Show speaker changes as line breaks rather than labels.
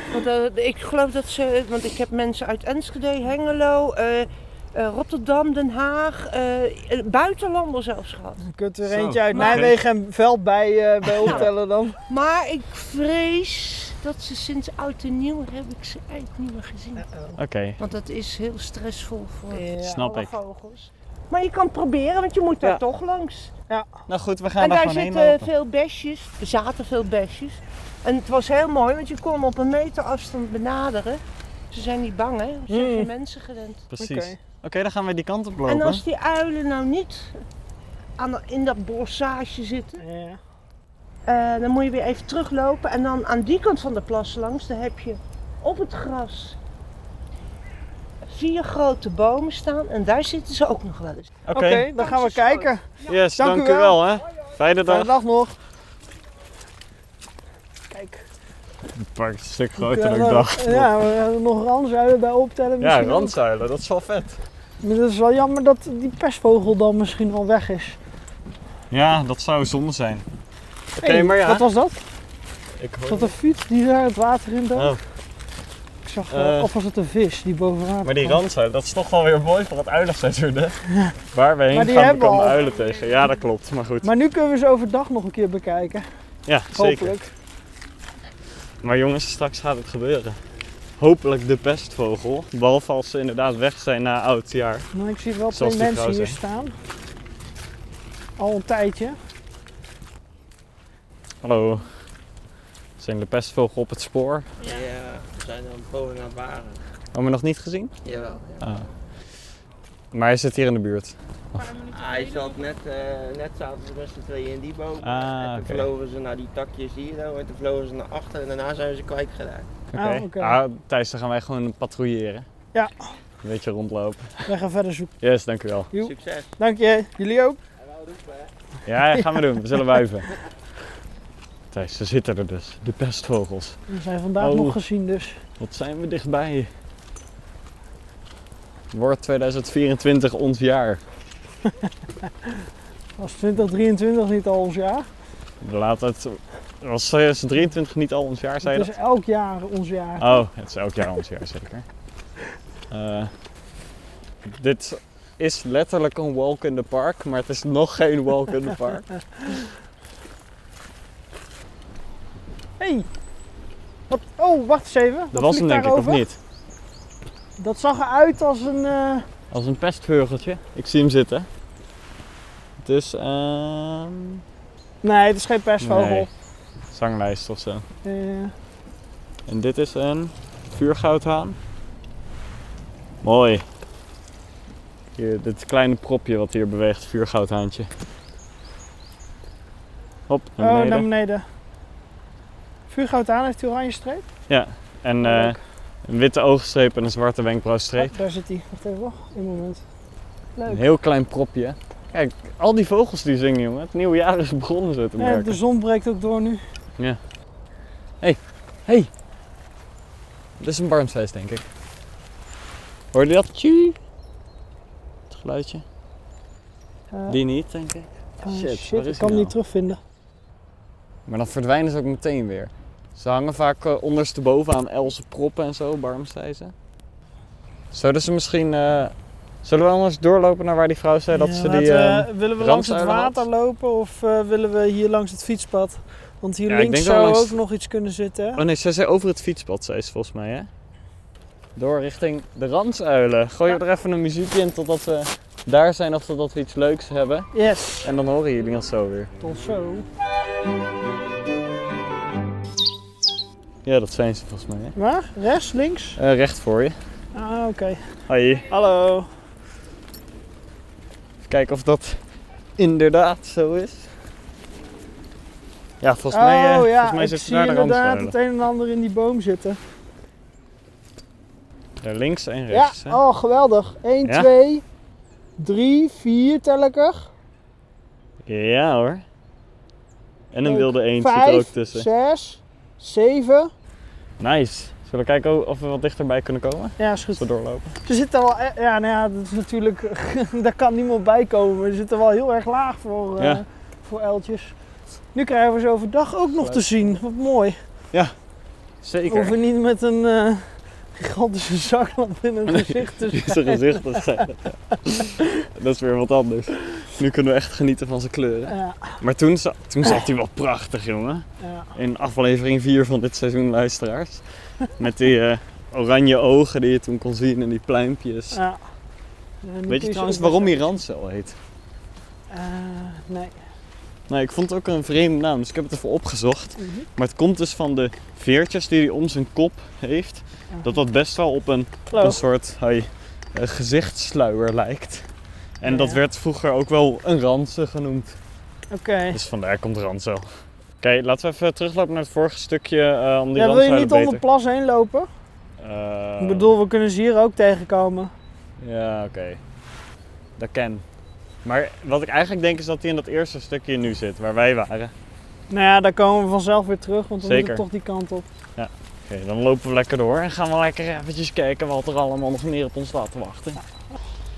Want, eh, ik geloof dat ze... Want ik heb mensen uit Enschede, Hengelo, eh, eh, Rotterdam, Den Haag... eh, eh, buitenlanders zelfs gehad.
Dan kunt u er
Zo.
eentje uit
Oké.
Nijmegen en Veld bij, eh, bij optellen dan.
Maar ik vrees dat ze sinds oud en nieuw... heb ik ze eigenlijk niet meer gezien.
Oké.
Want dat is heel stressvol voor
Snap.
alle
ik.
vogels. Maar je kan het proberen, want je moet daar
Ja.
toch langs.
Nou goed, we gaan
en
daar
daar
gewoon heen
zitten
lopen.
veel besjes. Er zaten veel besjes. En het was heel mooi, want je kon hem op een meter afstand benaderen. Ze zijn niet bang, hè? Ze zijn
Mm.
geen mensen gewend.
Precies. Oké,
Oké.
dan gaan we die kant op
En
Hmm. lopen.
als die uilen nou niet aan, in dat bossage zitten,
Ja.
eh, dan moet je weer even teruglopen. En dan aan die kant van de plas langs, dan heb je op het gras vier grote bomen staan en daar zitten ze ook nog wel eens.
Oké,
dan gaan we kijken.
yes,
Dank
dank,
u
u wel. Hè. Fijne
Fijne
dag.
dag nog. Kijk.
Het park is een stuk
we
groter dan ik
kunnen
dacht.
nog- Eh, Ja, we hebben nog randzuilen bij optellen.
Ja,
misschien ook.
randzuilen, dat is wel vet.
Maar dat is wel jammer dat die pestvogel dan misschien wel weg is.
Ja, dat zou zonde zijn. Oké,
Hey,
maar ja.
Wat was dat?
Ik
Was
hoor
dat een fiets die daar het water in dacht?
Oh,
Ik zag, eh,
eh.
of was het een vis die boven water
maar die
kwam?
randzuilen, dat is toch wel weer mooi voor het uilensseizoen, hè? Waar we heen
Maar die
gaan, we
hebben we
komen
al.
uilen tegen. Ja, dat klopt, maar goed.
Maar nu kunnen we ze overdag nog een keer bekijken.
ja, zeker.
Hopelijk.
Maar jongens, straks gaat het gebeuren. Hopelijk de pestvogel. Behalve als ze inderdaad weg zijn na oud jaar.
Maar Nou, ik zie wel twee
Zoals die
mensen
vrouw
hier
zei.
staan. Al een tijdje.
Hallo. Oh. Zijn de pestvogel op het spoor?
Ja, we zijn er een poging aan het waren.
Hebben we nog niet gezien?
Jawel. ja.
Maar hij zit hier in de buurt.
Ah, Hij zat net, eh, net zaten ze met z'n tweeën in die boom.
Ah,
en toen
oké.
vlogen ze naar die takjes hier zo, en toen vlogen ze naar achter en daarna zijn we ze kwijtgeraakt.
Oké.
Ah, oké.
Ah, Thijs, dan gaan wij gewoon patrouilleren.
Ja.
Een beetje rondlopen.
Wij gaan verder zoeken.
Yes, dank u wel.
Joep.
Succes!
Dank je. Jullie ook?
Ja, gaan we doen. We zullen wuiven. Thijs, ze zitten er dus. De pestvogels.
We zijn vandaag
Oh.
nog gezien dus.
Wat zijn we dichtbij. Wordt 2024 ons jaar.
Was 2023 niet al ons jaar?
Laat het... Was 2023 niet al ons jaar, zei je
Het
dat?
is elk jaar ons jaar.
Oh, het is elk jaar ons jaar zeker. Eh, dit is letterlijk een walk in the park, maar het is nog geen walk in the park.
Hey. Wat? Oh, wacht eens even.
Dat
Wat
was hem
vliegt
denk ik, of
daarover?
niet?
Dat zag eruit als een... eh,
Als een pestveugeltje. Ik zie hem zitten. Het is ehm
Nee, het is geen pestvogel.
zanglijst of zo.
Eh,
En dit is een vuurgoudhaan. Mooi. Hier, dit kleine propje wat hier beweegt, vuurgoudhaantje. Hop, naar
oh,
beneden.
naar beneden. Vuurgoud aan heeft die oranje streep.
En
Oh,
eh,
leuk.
een witte oogstreep en een zwarte wenkbrauwstreep.
Ah, daar zit hij. Wacht even, wacht. Een moment.
Een
Leuk.
heel klein propje. Kijk, al die vogels die zingen, jongen. Het nieuwe jaar is begonnen, zo te
Ja, dus-
merken.
Eh, de zon breekt ook door nu.
Dit is een barmfeest, denk ik. Hoorde je dat? Tjie. Het geluidje.
Eh,
Die niet, denk ik.
eh,
shit,
shit, ik
waar is hij
kan hem
nou?
niet terugvinden.
Maar dan verdwijnen ze ook meteen weer. Ze hangen vaak eh, ondersteboven aan Else proppen en zo, barmstijzen. Zouden ze misschien... eh, Zullen we anders doorlopen naar waar die vrouw zei dat
Ja,
ze
laten
die...
we-
eh,
willen we langs het
randzuilen had?
water lopen of eh, willen we hier langs het fietspad? Want hier
Ja, ik
links
denk dat we
zou
langs-
ook nog iets kunnen zitten. hè?
Oh nee, zij zei over het fietspad, zei ze volgens mij, hè? Door richting de Ransuilen. Gooi er even een muziekje in totdat we daar zijn of totdat we iets leuks hebben.
Yes.
En dan horen jullie ons zo weer.
Tot zo.
Ja, dat zijn ze volgens mij, hè?
Waar? Rechts, links?
Eh, recht voor je.
Ah, oké. Oh,
Hoi.
Hallo.
Even kijken of dat inderdaad zo is. Ja, volgens mij, eh,
oh ja,
volgens mij
ik
zitten
zie
daar de
inderdaad
Ransuilen.
het een en ander in die boom zitten.
Daar links en rechts,
ja,
hè?
oh geweldig. 1,
Ja?
2, 3, 4 tel ik er.
Ja hoor. En een
Leuk.
wilde eend zit er ook
5,
tussen.
6, 7.
Nice. Zullen we kijken of we wat dichterbij kunnen komen?
Ja, is goed.
Als we doorlopen.
Ze zitten wel, e- ja, nou ja, dat is natuurlijk, daar kan niemand bij komen. maar Ze zitten wel heel erg laag voor, eh,
Ja.
voor uiltjes. Nu krijgen we ze overdag ook nog te zien. Wat mooi.
Zeker.
We hoeven niet met een eh, gigantische zaklamp in het gezicht te
Die zijn gezicht te zijn. Dat is weer wat anders. Nu kunnen we echt genieten van zijn kleuren.
Ja,
Maar toen, za- toen zat hij wel prachtig, jongen.
ja.
In aflevering 4 van dit seizoen, luisteraars. Met die eh, oranje ogen die je toen kon zien en die pluimpjes.
ja. Ja, nu kun
Weet
ze
je trouwens
ook
waarom
best-
hij Ransel heet?
Eh, nee.
Nou, ik vond het ook een vreemde naam, dus ik heb het even opgezocht.
Mhm.
Maar het komt dus van de veertjes die hij om zijn kop heeft. Dat dat best wel op een
Hallo.
een soort hey, eh, gezichtssluier lijkt. En
Ja,
dat
ja.
werd vroeger ook wel een ransen genoemd.
Oké.
Dus vandaar komt ransel. Oké, laten we even teruglopen naar het vorige stukje eh, om die
Ja, wil je
randzuilen
niet
beter...
onder plas heen lopen?
Eh,
Ik bedoel, we kunnen ze hier ook tegenkomen.
Ja, oké. Dat kan. Maar wat ik eigenlijk denk is dat hij in dat eerste stukje nu zit, waar wij waren.
Nou ja, daar komen we vanzelf weer terug, want we
Zeker.
moeten toch die kant op.
Oké, dan lopen we lekker door en gaan we lekker eventjes kijken wat er allemaal nog meer op ons staat te wachten.